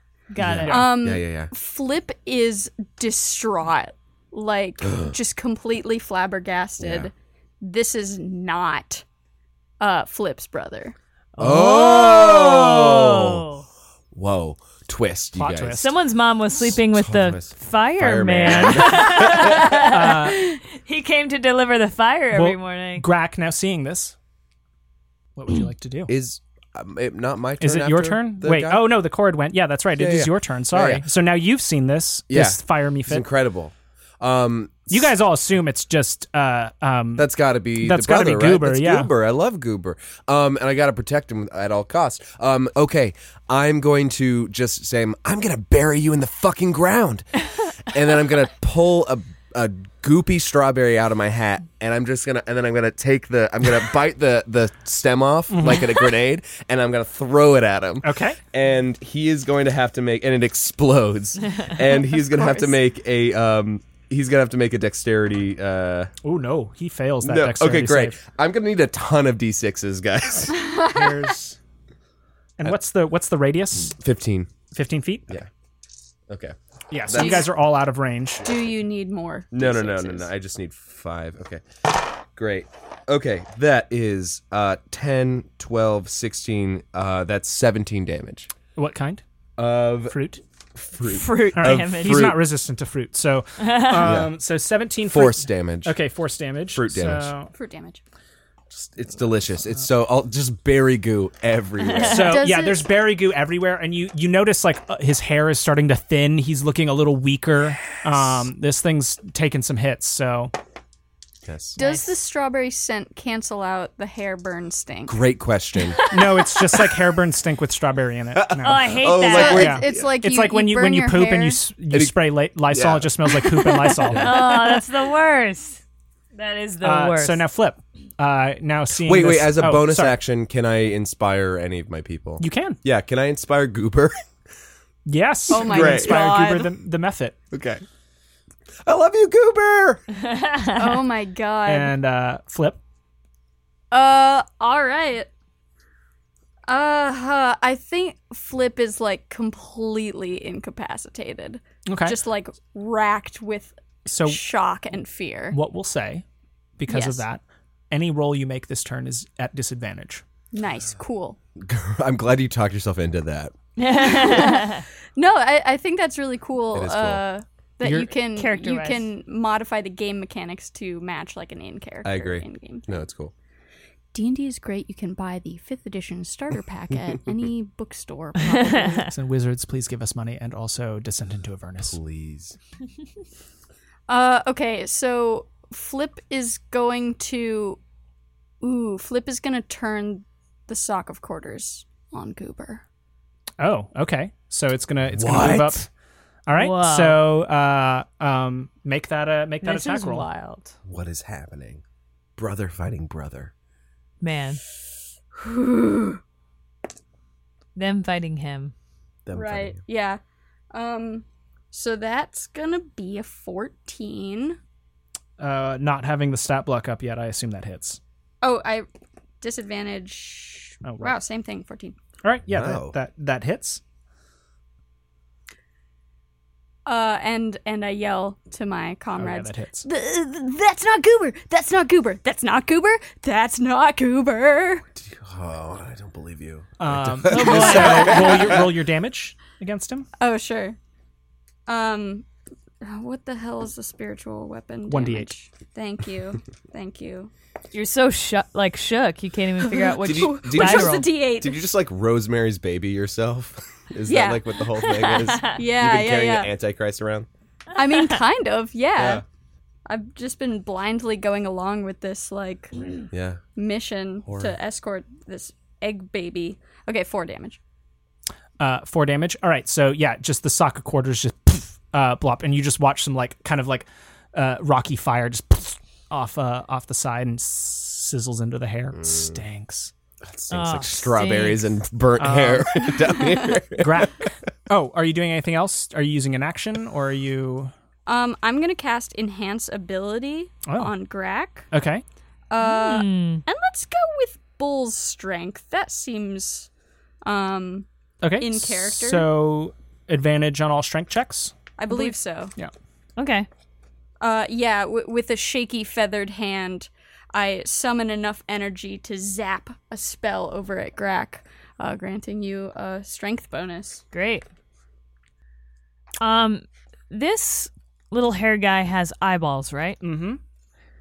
Got it. Um, yeah, yeah, yeah. Flip is distraught, like just completely flabbergasted. Yeah. This is not uh, Flip's brother. Oh, Oh, whoa, twist, you Plot guys. twist. someone's mom was sleeping with the Thomas. fireman. Uh, he came to deliver the fire every Well, morning. Grack, now seeing this, what would you like to do? is um, it not my turn? Is it your after turn? the Wait, guy? oh no, the cord went. Yeah, that's right. Yeah, it is yeah. your turn. Sorry. yeah. So now you've seen this. Yeah. This fire me it's fit. incredible. Um, You guys all assume it's just uh, um, That's got to be That's the gotta brother, be right? Goober, That's yeah. Goober. I love Goober. Um, and I got to protect him at all costs. Um, okay, I'm going to just say I'm going to bury you in the fucking ground, and then I'm going to pull a a goopy strawberry out of my hat, and I'm just gonna, and then I'm gonna take the, I'm gonna bite the the stem off like at a grenade, and I'm gonna throw it at him. Mm-hmm. Okay. And he is going to have to make, and it explodes, and he's gonna have to make a, um, he's gonna have to make a dexterity. Uh, Oh no, he fails that no. dexterity okay, great. save. I'm gonna need a ton of d6s, guys. There's- and what's the what's the radius? Fifteen. Fifteen feet. Mm. Yeah. Okay. Yeah. So you guys are all out of range. Do you need more? No, no, no, no, D6s? no. I just need five. Okay. Great. Okay, that is uh 10, 12, 16, uh that's 17 damage What kind? of Fruit. fruit. Fruit Oh, damage. He's not resistant to fruit. So, um, so seventeen fruit- force damage. Okay, force damage. Fruit damage. So, Fruit damage. It's delicious. It's so I'll just berry goo everywhere. so, Does yeah, it- there's berry goo everywhere, and you you notice like uh, his hair is starting to thin. He's looking a little weaker. Um, this thing's taking some hits. So yes. Does the strawberry scent cancel out the hair burn stink? Great question. no, it's just like hairburn stink with strawberry in it. No. Oh, I hate Oh, that. like So wait- Yeah. it's, it's like it's you, like when you, burn when you your poop hair. and you s- you It- spray li- Lysol, Yeah. it just smells like poop and Lysol. oh, that's the worst. That is the Oh, Uh, worst. so now flip. Uh, now seeing wait, wait, this- as a oh, bonus sorry. action, can I inspire any of my people? you can. yeah, can I inspire Goober? Yes. Oh my You can Great. Inspire Goober the, God. the method, Okay. I love you, Goober. oh my god. and uh, flip. Uh, all right. Uh, huh, I think Flip is like completely incapacitated, Okay. just like racked with so shock and fear. what we'll say, because of Yes. that, any roll you make this turn is at disadvantage. Nice, cool. I'm glad you talked yourself into that. No, I, I think that's really cool. It is cool. Uh, that You're- you can you Character-wise. can modify the game mechanics to match like an in character. I agree. In game. No, it's cool. D&D is great. You can buy the 5th edition starter pack at any bookstore probably. So wizards, please give us money and also descend into Avernus. Please. Uh, okay, so Flip is going to. Ooh, Flip is going to turn the sock of quarters on Goober. Oh, okay. So it's gonna it's gonna move up. What? All right. Whoa. So uh, um, make that a make that This attack is roll. wild, What is happening? Brother fighting brother. man. Them fighting him. Them right, fighting. yeah. Um, so that's going to be a 14. Uh, not having the stat block up yet, I assume that hits. Oh, I. Disadvantage. Oh, right. Wow, same thing, 14. All right. Yeah. Wow. That, that that hits. Uh, and and I yell to my comrades. Oh, yeah, that hits. Th- th- that's not Goober. That's not Goober. That's not Goober. That's not Goober. Oh, I don't believe you. Um, so roll your roll your damage against him. Oh sure. Um, what the hell is the spiritual weapon? 1d8. damage? Thank you, thank you. You're so shu- like shook. You can't even figure out which. Did you- did you- die Which to was roll. the d8? Did you just like Rosemary's baby yourself? Is Yeah. that like what the whole thing is? yeah, You've been yeah, carrying yeah. the Antichrist around? I mean, kind of. Yeah. Yeah. I've just been blindly going along with this like Yeah. mission to escort this egg baby. Okay, four damage. Uh, four damage. All right. So yeah, just the sock of quarters just poof, uh, blop, and you just watch some like kind of like uh, rocky fire just poof, off uh, off the side and sizzles into the hair. Stinks. That stinks Oh, like strawberries and burnt Uh, hair down here. Grack. oh, are you doing anything else? Are you using an action or are you? Um, I'm gonna cast enhance ability Oh. on Grack. Okay. Uh, Hmm. and let's go with Bull's strength. That seems, um, Okay. In character? So advantage on all strength checks. I believe so. Yeah. Okay. Uh, yeah, w- with a shaky feathered hand, I summon enough energy to zap a spell over at Grack, uh, granting you a strength bonus. Great. Um, this little hair guy has eyeballs, right? Mm-hmm.